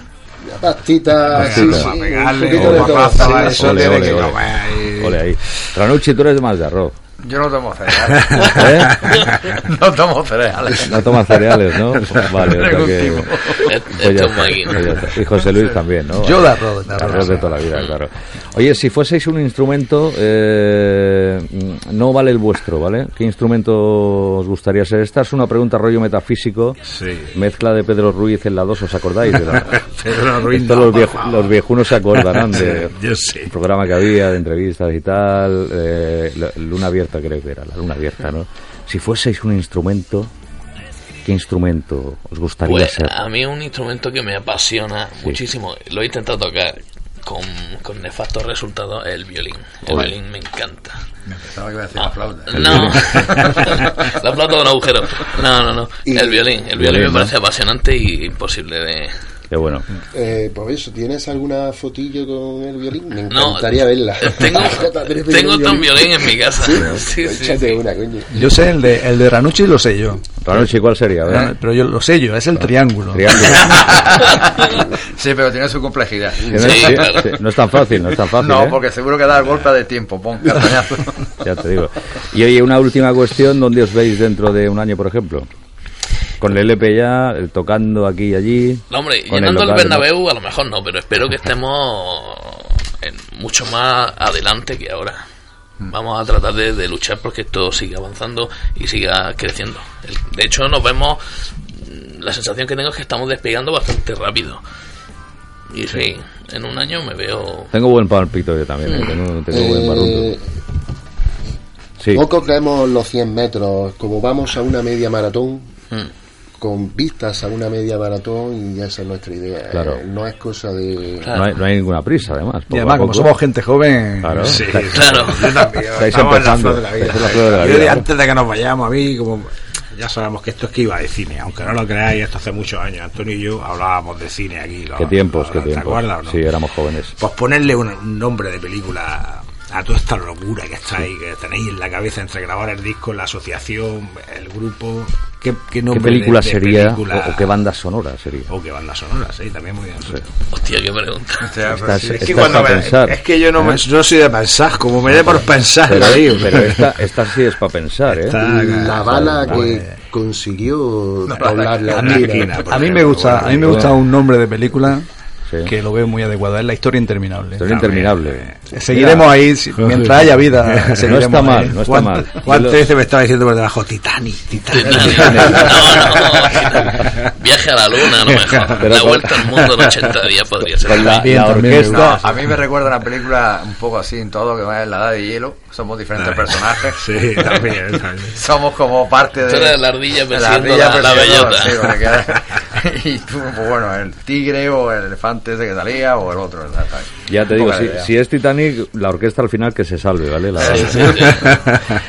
La pastita, sí, Venga, sí, para un pegarle, poquito o de para todo, raza, sí, eso sí, ole, tiene ole, que ole. comer. Ole ahí. Ranucci, tú eres más de arroz. Yo no tomo cereales. ¿Eh? no tomo cereales. No tomas cereales, ¿no? Vale, o sea que... Ningún tipo. Este- pues este ya es un está, maquino. pues ya está. Y José Luis también, ¿no? Vale. Yo de arroz, de arroz. Arroz de toda la vida, claro. Oye, si fueseis un instrumento, eh, no vale el vuestro, ¿vale? ¿Qué instrumento os gustaría ser? Esta es una pregunta rollo metafísico. Sí. Mezcla de Pedro Ruiz en la 2, ¿os acordáis? De la- Pedro Ruiz. Esto no, los, por viejo- favor. los viejunos se acordarán de Yo sé. el programa que había, de entrevistas y tal. eh, la- luna abierta, creo que era, la luna abierta, ¿no? Si fueseis un instrumento, ¿qué instrumento os gustaría Pues ser? a mí es un instrumento que me apasiona muchísimo. Lo he intentado tocar con, con nefastos resultados, el violín. El Joder. violín me encanta. Ah, Pensaba que iba a decir la flauta. No, la plata con agujero. No, no, no. El violín. El violín Violín, me ¿no? parece apasionante y imposible de... Qué bueno. Eh, pues eso, ¿tienes alguna fotillo con el violín? Me No, encantaría verla. Tengo, tengo otro violín en mi casa. Sí, Sí, sí, Échate sí. una, coño. Yo sé el de, el de Ranucci lo sé yo. Ranucci, ¿cuál sería? A ver. Eh. Pero yo lo sé yo, es el triángulo. Ah. Triángulo. Sí, pero tiene su complejidad. Que no, Sí, sí, claro. sí, no es tan fácil, no es tan fácil. No, ¿eh? porque seguro que da el golpe de tiempo. Pon castañazo. Ya te digo. Y oye, una última cuestión, ¿dónde os veis dentro de un año, por ejemplo? Con el LP ya, eh, tocando aquí y allí. No, hombre, con llenando el, local, ¿no? Bernabéu a lo mejor no, pero espero que estemos en mucho más adelante que ahora. Mm. Vamos a tratar de, de luchar porque esto siga avanzando y siga creciendo. El- De hecho, nos vemos... La sensación que tengo es que estamos despegando bastante rápido. Y sí, en un año me veo... Tengo buen palpito yo también, ¿eh? tengo, tengo buen Eh, barrunto. Sí, Poco caemos los 100 metros. Como vamos a una media maratón, con vistas a una media maratón y esa es nuestra idea. Claro. Eh, no es cosa de... No hay, no hay ninguna prisa, además. Y poco a además, como poco. somos gente joven, Claro. Sí, Claro. Yo también. Estáis estamos en la empezando, flor de la vida. ¿eh? estáis en la flor de la Yo, vida. Antes de que nos vayamos, a mí, como ya sabemos que esto es que iba de cine, aunque no lo creáis, esto hace muchos años. Antonio y yo hablábamos de cine aquí. lo- Qué tiempos, lo- qué lo- ¿Te tiempos. acuerdas o no? Sí, eh. éramos jóvenes. Pues ponerle un, un nombre de película a toda esta locura que está ahí, que tenéis en la cabeza entre grabar el disco, la asociación, el grupo. ¿Qué, qué, ¿Qué nombre película de- de sería película- O, o qué banda sonora sería? o qué banda sonora, sí, también muy bien. Hostia, qué pregunta. Estás- pues es, que estás cuando a me- pensar. ¿Eh? es que yo no, me- no soy de pensar, como me dé por pensar, Pero, lo digo. pero esta, esta sí es para pensar, ¿eh? Está- La bala que consiguió doblar la Ana esquina. Quina, por a mí me ejemplo, gusta, bueno, a mí me gusta un nombre de película Sí. que lo veo muy adecuado. Es la historia interminable. Historia interminable. Seguiremos ahí si- mientras haya vida. No seguiremos está ahí. mal, no está Juan- mal. Juan Yo lo- 13 me estaba diciendo por debajo, Titanic, Titanic. No, no. Viaje a la luna, a lo mejor. Pero La con- vuelta al mundo en 80 días podría ser. con la, Bien, la también me orquesta. a mí me recuerda una película un poco así en todo, que va en la edad de hielo. Somos Ah, diferentes personajes. Sí, también. también. Somos como parte Tú de. eres la ardilla de persiguiendo ardilla la- la persiguiendo bellota. sí, porque queda- y tú, pues bueno, el tigre o el elefante ese que salía o el otro. ¿verdad? Ya te Un digo, poco si, la idea. si es Titanic, la orquesta al final que se salve, ¿vale? La- Sí, sí, sí.